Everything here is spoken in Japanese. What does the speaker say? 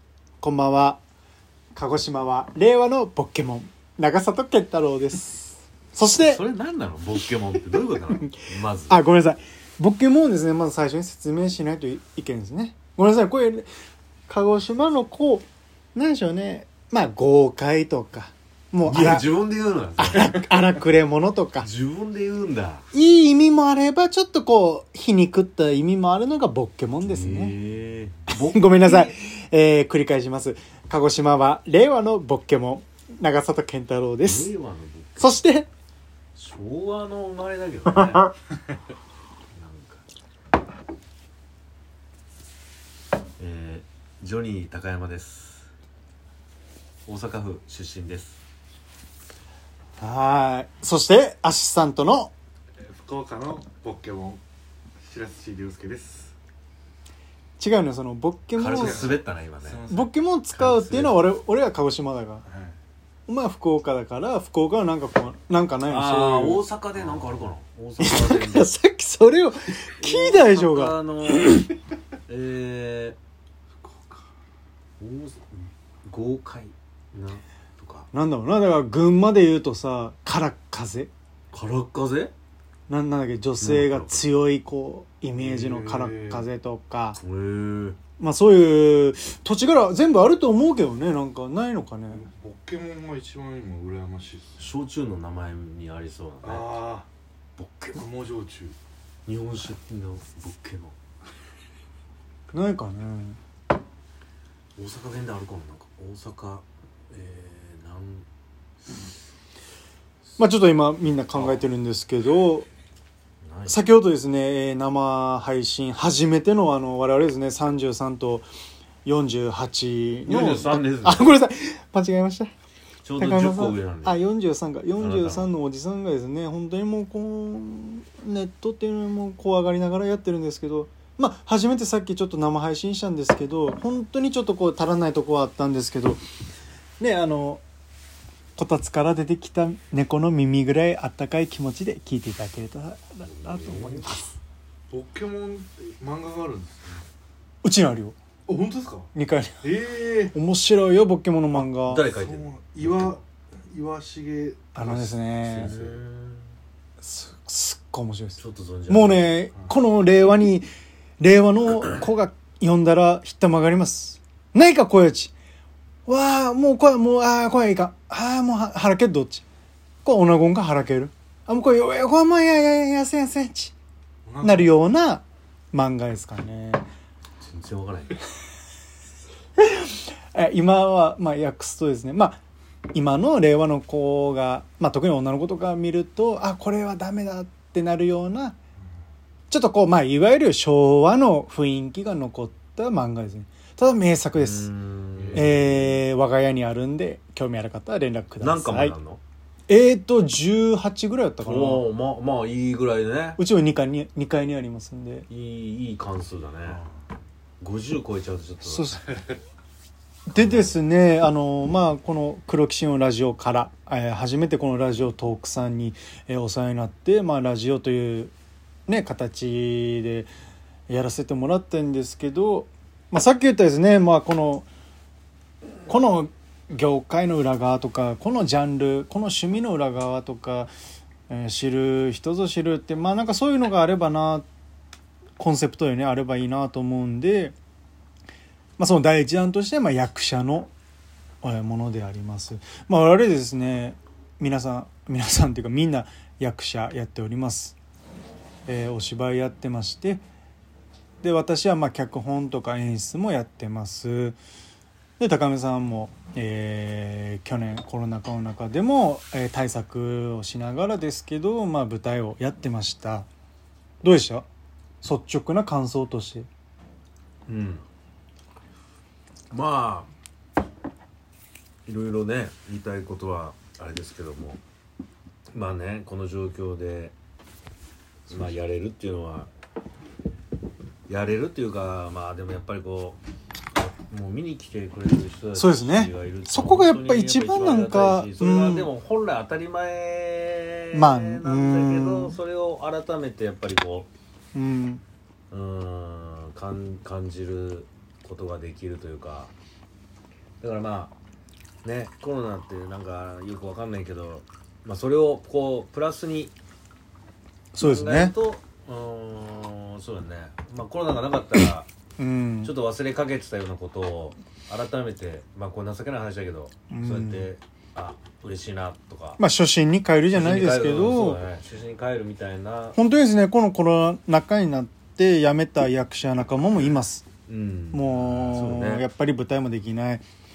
こんばんは。鹿児島は令和のポケモン、長里健太郎です。そしてそ、れ何なのボッケモンってどういう ことなのまずあ、ごめんなさい。ポケモンをですね、まず最初に説明しないといけないですね。ごめんなさい、これ、鹿児島のこう、なんでしょうね、まあ、豪快とか、もういや荒、自分で言うのなんですよ 荒くれ者とか、自分で言うんだいい意味もあれば、ちょっとこう、皮肉った意味もあるのがポケモンですね。ねボ ごめんなさい。えー、繰り返します。鹿児島は令和のボッケモン、長里健太郎です。令和のボそして、昭和の生まれだけど ねなんかえー、ジョニー高山です大阪府出身ですはーい。そして、アシスタントの、福岡のポケモン白土龍介です違うね、その、ボッケモン軽をく、滑ったな今ねすいませんボッケモンを使うっていうのは俺、俺は鹿児島だから。お前は福岡だから、福岡はなんかこう、なんかないのああそういう大阪でなんかあるかな大阪でいや さっきそれを聞いたでしょう大が。阪のえー、大豪快なとかなんだろうな、だから群馬で言うとさ、から風。空っ風へなんなんだっけ、女性が強い、こう、イメージのから風とか。えー、まあそういう土地柄全部あると思うけどねなんかないのかねポケモンが一番今羨ましいですね焼酎の名前にありそうなねあボッケあモン雲焼酎日本酒のボッケモないかねン大阪弁であるかもなんか大阪えー、なんまあちょっと今みんな考えてるんですけどない先ほどですねえー生配信初めてのあの我々ですね33と48の43ですあごめんなさい間違えましたちょうど高山10さ個上なんんであ43かあなた43はのおじさんがですね本当にもうこうネットっていうのも怖がりながらやってるんですけどまあ初めてさっきちょっと生配信したんですけど本当にちょっとこう足らないとこはあったんですけどねあのこたつから出てきた猫の耳ぐらいあったかい気持ちで聞いていただけたらなと思いますポケモンって漫画があるんですねうちにあるよあ本当ですか2階にええ面白いよボッケモンの漫画誰書いてるの岩岩重あのですね先生すすっごい面白いですちょっと存じ上げないもうね、この令和に、令和の子が呼んだらひったまがります。ないか、声打ち。わあ、もう声、もう、ああ、声いいか。ああ、もうは、腹けどっち。こう、オナゴンが腹ける。あ、もうこれ、よよこはもう、いやいやいや、やせやせんち。なんかなるような漫画ですかね。全然わからないえ今は、まあ、訳すとですね、まあ、今の令和の子が、まあ、特に女の子とか見るとあこれはダメだってなるようなちょっとこう、まあ、いわゆる昭和の雰囲気が残った漫画ですねただ名作です、ええー我が家にあるんで興味ある方は連絡ください何巻もなんのえっ、ー、と18ぐらいだったかなおおまあまあいいぐらいでねうちも2階に2階にありますんでいいいい関数だね50超えちゃうとちょっとそうそうでですねあのまあこの「黒騎士のラジオ」から、えー初めてこのラジオトークさんに、えーお世話になって、まあ、ラジオという、ね、形でやらせてもらってんですけど、まあ、さっき言ったですね、まあ、このこの業界の裏側とかこのジャンルこの趣味の裏側とか、えー知る人ぞ知るってまあなんかそういうのがあればなコンセプトよねあればいいなと思うんで。まあ、その第一弾として、まあ、役者のえーものであります。まあ、我々ですね皆さん皆さんというかみんな役者やっております。えーお芝居やってましてで私はまあ脚本とか演出もやってます。で高見さんも、えー去年コロナ禍の中でも、えー対策をしながらですけど、まあ、舞台をやってました。どうでした率直な感想として。うんまあいろいろね言いたいことはあれですけどもまあねこの状況で、まあ、やれるっていうのはやれるっていうかまあでもやっぱりこうもう見に来てくれる人たちがいるそうですねそこがやっぱり一番なんか本当にそれがうんでも本来当たり前まあなんだけど、うんそれを改めてやっぱりこううん、うん感感じることができるというかだからまあねコロナってなんかよくわかんないけど、まあ、それをこうプラスにそうです考えるねとうーんそうだね、まあ、コロナがなかったらうんちょっと忘れかけてたようなことを改めてまあこれ情けない話だけど、うんそうやってあ嬉しいなとかまあ初心に変えるじゃないですけそうど、だね初心に帰るみたいな、本当にですねこのコロナ禍になって辞めた役者仲間もいますうん、もうそねやっぱり舞台もできない、